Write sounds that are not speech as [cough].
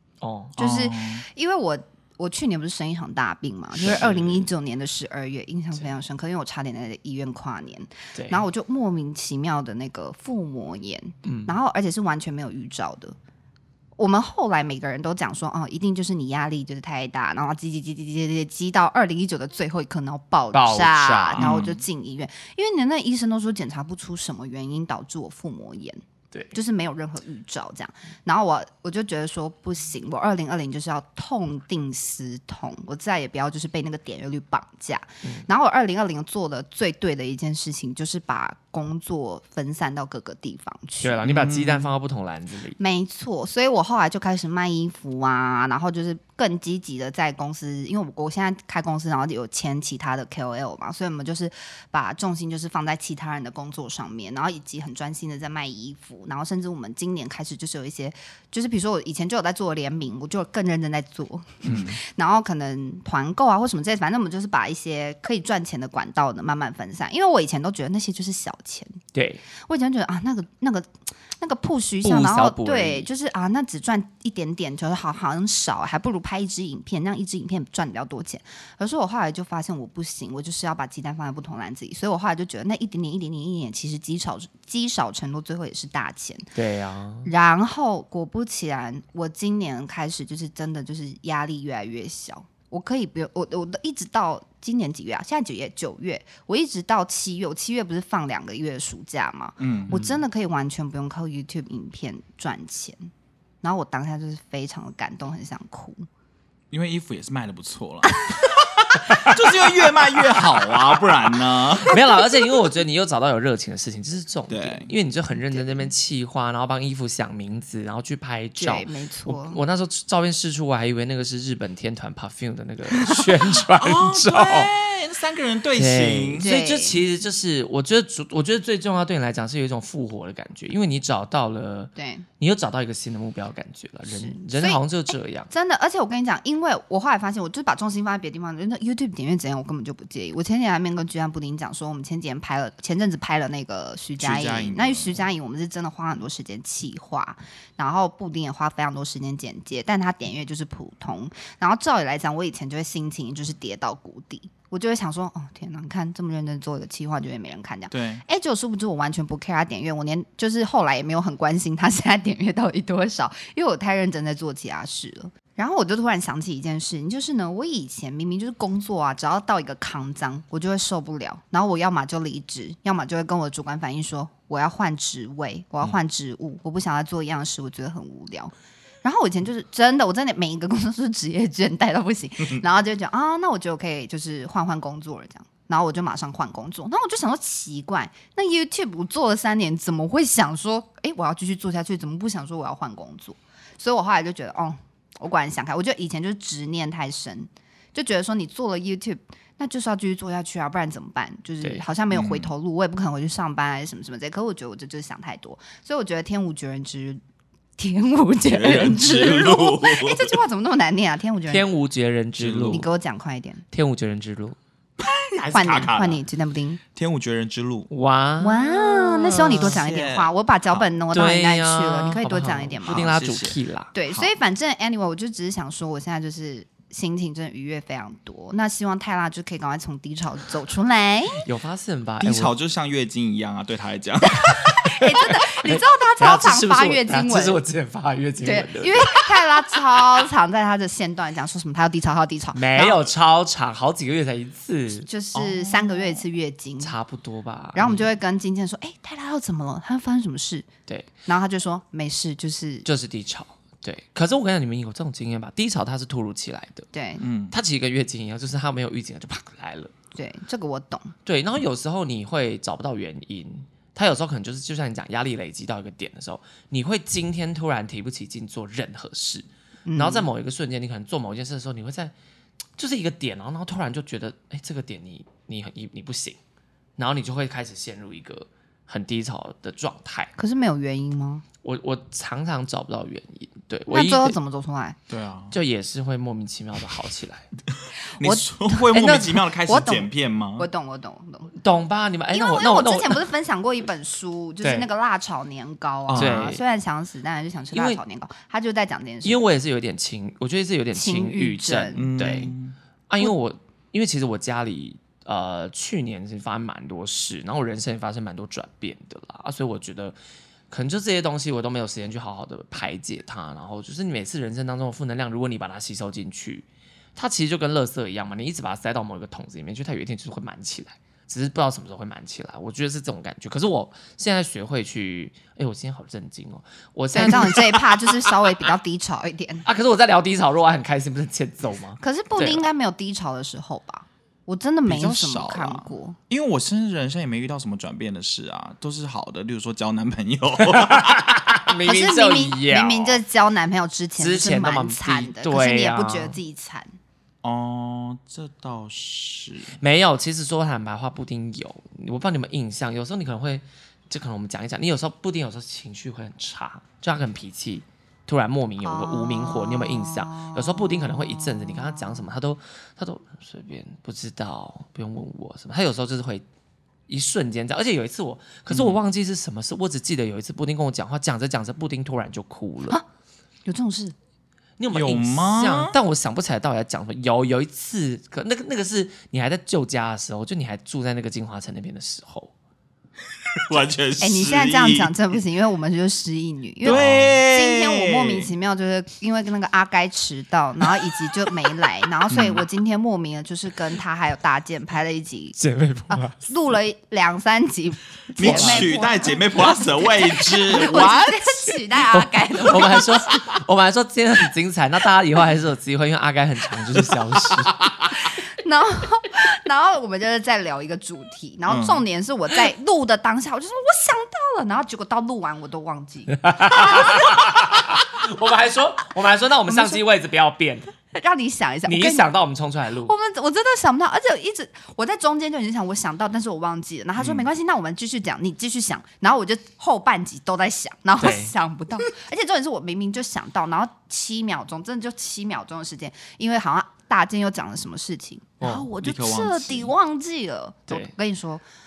哦，就是哦因为我我去年不是生一场大病嘛，就是二零一九年的十二月，印象非常深刻，因为我差点在医院跨年，对，然后我就莫名其妙的那个腹膜炎，嗯然后而且是完全没有预兆的。我们后来每个人都讲说，哦，一定就是你压力就是太大，然后积积积积积积积到二零一九的最后可能要爆炸，爆炸嗯然后我就进医院，因为你那医生都说检查不出什么原因导致我腹膜炎，对就是没有任何预兆这样。然后我我就觉得说不行，我二零二零就是要痛定思痛，我再也不要就是被那个点阅率绑架。然后我二零二零做的最对的一件事情，就是把工作分散到各个地方去。对了，你把鸡蛋放到不同篮子里，没错，所以我后来就开始卖衣服啊，然后就是更积极的在公司，因为我我现在开公司，然后有签其他的 KOL 嘛，所以我们就是把重心就是放在其他人的工作上面，然后以及很专心的在卖衣服，然后甚至我们今年开始就是有一些，就是比如说我以前就有在做联名，我就更认真在做， [laughs] 然后可能团购啊或什么之类的，反正我们就是把一些可以赚钱的管道呢慢慢分散，因为我以前都觉得那些就是小钱，对，我以前觉得啊，那个那个那个 push 一不下，无然小后补而对，已就是啊，那只赚一点点，就是好好像少，还不如拍一支影片，让一支影片赚比较多钱。可是我后来就发现我不行，我就是要把鸡蛋放在不同篮子里，所以我后来就觉得那一点点、一点点、一点点，其实积少积少成多，最后也是大钱。对 [laughs] 呀，然后果不其然，我今年开始就是真的就是压力越来越小，我可以不用我我一直到今年几月啊？现在几月？九月，我一直到七月，我七月不是放两个月的暑假吗？嗯，我真的可以完全不用靠 YouTube 影片赚钱。然后我当下就是非常的感动，很想哭。因为衣服也是卖的不错了， [laughs] 就是因为越卖越好啊，不然呢？没有啦，而且因为我觉得你又找到有热情的事情，这是重点对，因为你就很认真在那边气化，然后帮衣服想名字，然后去拍照对，。没我错。我那时候照片试出，我还以为那个是日本天团 perfume 的那 [laughs] 个宣传哦，照。对，三个人队对，形，所以这其实就是我觉得主，我觉得最重要对你来讲是有一种复活的感觉，因为你找到了，对，你又找到一个新的目标的感觉了。人是人好像就这样，真的，而且我跟你讲，因为我后来发现，我就把重心放在别的地方，那 YouTube 点阅怎样，我根本就不介意。我前几天还面跟居安布丁讲说，我们前几天拍了，前阵子拍了那个徐佳徐佳莹莹，那徐佳莹我们是真的花很多时间企划，然后布丁也花非常多时间剪接，但他点阅就是普通。然后照理来讲，我以前就会心情就是跌到谷底，我就会想说，哦天哪，你看这么认真做一个企划，就会没人看这样。对，哎，就殊不知我完全不 care 他点阅，我连就是后来也没有很关心他现在点阅到底多少，因为我太认真在做其他事了。然后我就突然想起一件事情，就是呢，我以前明明就是工作啊，只要到一个康脏，我就会受不了，然后我要么就离职，要么就会跟我主管反映说我要换职位，我要换职务，我不想再做一样的事，我觉得很无聊。然后我以前就是真的，我真的每一个工作都是职业倦怠到不行，然后就讲啊，那我觉得我可以就是换换工作了这样，然后我就马上换工作，然后我就想说奇怪，那 YouTube 我做了三年，怎么会想说，诶，我要继续做下去，怎么不想说我要换工作？所以我后来就觉得，哦，我果然想开，我觉得以前就是执念太深，就觉得说你做了 YouTube。那就是要继续做下去啊，不然怎么办？就是对好像没有回头路，我也不可能回去上班啊还是什么什么之类。可我觉得我这就是想太多，所以我觉得天无绝人之天无绝人之路。哎、这句话怎么那么难念啊？天无绝人之天无绝人之之路路，你，给我讲快一点。天无绝人之路。还是换你，卡卡的换你，鸡蛋布丁。天舞绝人之路，哇哇，那希望你多讲一点话。谢我把脚本挪到你对那里去呀了，你可以好不多讲好一点布吗丁？拉好主谢谢 key 啦，对，所以反正 anyway，我就只是想说，我现在就是心情真的愉悦非常多。那希望泰拉就可以赶快从低潮走出来。有发现吧？低哎潮就像月经一样啊，对他来讲，哎，真的，你知道我他等下超这是不是常发我月等下经这是我文。之前发月经对文，因的。为泰拉超常在他的线段讲说什么他要低潮，他要低潮，没有超长，好几个月才一次，就是三个月一次月经，哦差不多吧。然后我们就会跟金健说：“哎、泰拉又怎么了？他发生什么事对，？”然后他就说：“没事，就是就是低潮。对，可是我跟你讲，你们有这种经验吧？低潮它是突如其来的，对嗯，它其实跟月经一样，就是它没有预警就啪来了。对，这个我懂。对，然后有时候你会找不到原因，他有时候可能就是就像你讲，压力累积到一个点的时候，你会今天突然提不起劲做任何事，嗯然后在某一个瞬间，你可能做某一件事的时候，你会在就是一个点，然后然后突然就觉得，哎，这个点你你你你不行，然后你就会开始陷入一个很低潮的状态。可是没有原因吗？我我常常找不到原因，对，那唯一最后的怎么走出来？对啊，就也是会莫名其妙的好起来，你我说会莫那名其妙的开始我懂剪片吗？我懂，我懂，我懂。 [laughs] 懂吧？你们嗯哎，因那为因我为那我我那之我前不是分享过一本书，就是对那个辣炒年糕啊，对虽然想死，但还是想吃因辣为炒年糕。他就在讲这件事因为，我也是有点轻，我觉得是有点轻郁轻郁嗯对啊，因为我因为其实我家里呃去年是发生蛮多事，然后我人生也发生蛮多转变的啦，啊所以我觉得可能就这些东西我都没有时间去好好的排解它，然后就是你每次人生当中的负能量，如果你把它吸收进去，它其实就跟垃圾一样嘛，你一直把它塞到某一个桶子里面去，它有一天就是会满起来。只是不知道什么时候会满起来，我觉得是这种感觉。可是我现在学会去，哎、我今天好震惊哦！我现所以在让你这一趴就是稍微比较低潮一点。 [laughs] 啊，可是我在聊低潮，如果我很开心，不是欠揍吗？可是布丁应该没有低潮的时候吧？我真的没什么看比较少啊过，因为我甚至人生也没遇到什么转变的事啊，都是好的，例如说交男朋友，明可明是就明明有明明就交男朋友之前之就是前都蛮蛮惨低的，对可是你也啊不觉得自己惨，哦，这倒 [laughs] 是，没有。其实说坦白话，布丁有，我不知道你们印象，有时候你可能会，就可能我们讲一讲，你有时候布丁有时候情绪会很差，就他可能脾气突然莫名有个无名火，你有没有印象？有时候布丁可能会一阵子，你跟他讲什么，他都他都随便不知道，不用问我什么，他有时候就是会。一瞬间这样，而且有一次我，可是我忘记是什么事，我只记得有一次布丁跟我讲话，讲着讲着，布丁突然就哭了。有这种事？你有没有有印吗象？但我想不起来到底在讲什么。有有一次，可那个那个是你还在旧家的时候，就你还住在那个金华城那边的时候，完全是。哎、你现在这样讲，真的不行，因为我们就是失忆女，因为。对，今天我莫名其妙就是因为跟那个阿该迟到，然后以及就没来， [laughs] 然后所以我今天莫名的就是跟他还有大健拍了一集，姐妹不啊，录了两三集，你姐妹取播，代姐妹 plus 的位置 [laughs] 我完。直接取代阿该的。我们还说，我们还说今天很精彩，那大家以后还是有机会，因为阿该很长就是消失。 [laughs] 然后，然后我们就是在聊一个主题，然嗯后重点是我在录的当下，我就说我想到了，然后结果到录完我都忘 [laughs] 记， [laughs] 我们还说，我们还说，那我们相机位置不要变，让你想一下，你我跟一。想到我们冲出来录我。们我真的想不到，而且我一直我在中间就已经想我想到，但是我忘记了。然后他说、没关系，那我们继续讲，你继续想。然后我就后半集都在想，然后对 [laughs] 想不到。而且重点是我明明就想到，然后七秒钟，真的就七秒钟的时间，因为好像大健又讲了什么事情，哦然后我就立刻忘记彻底忘记了。我对跟你说。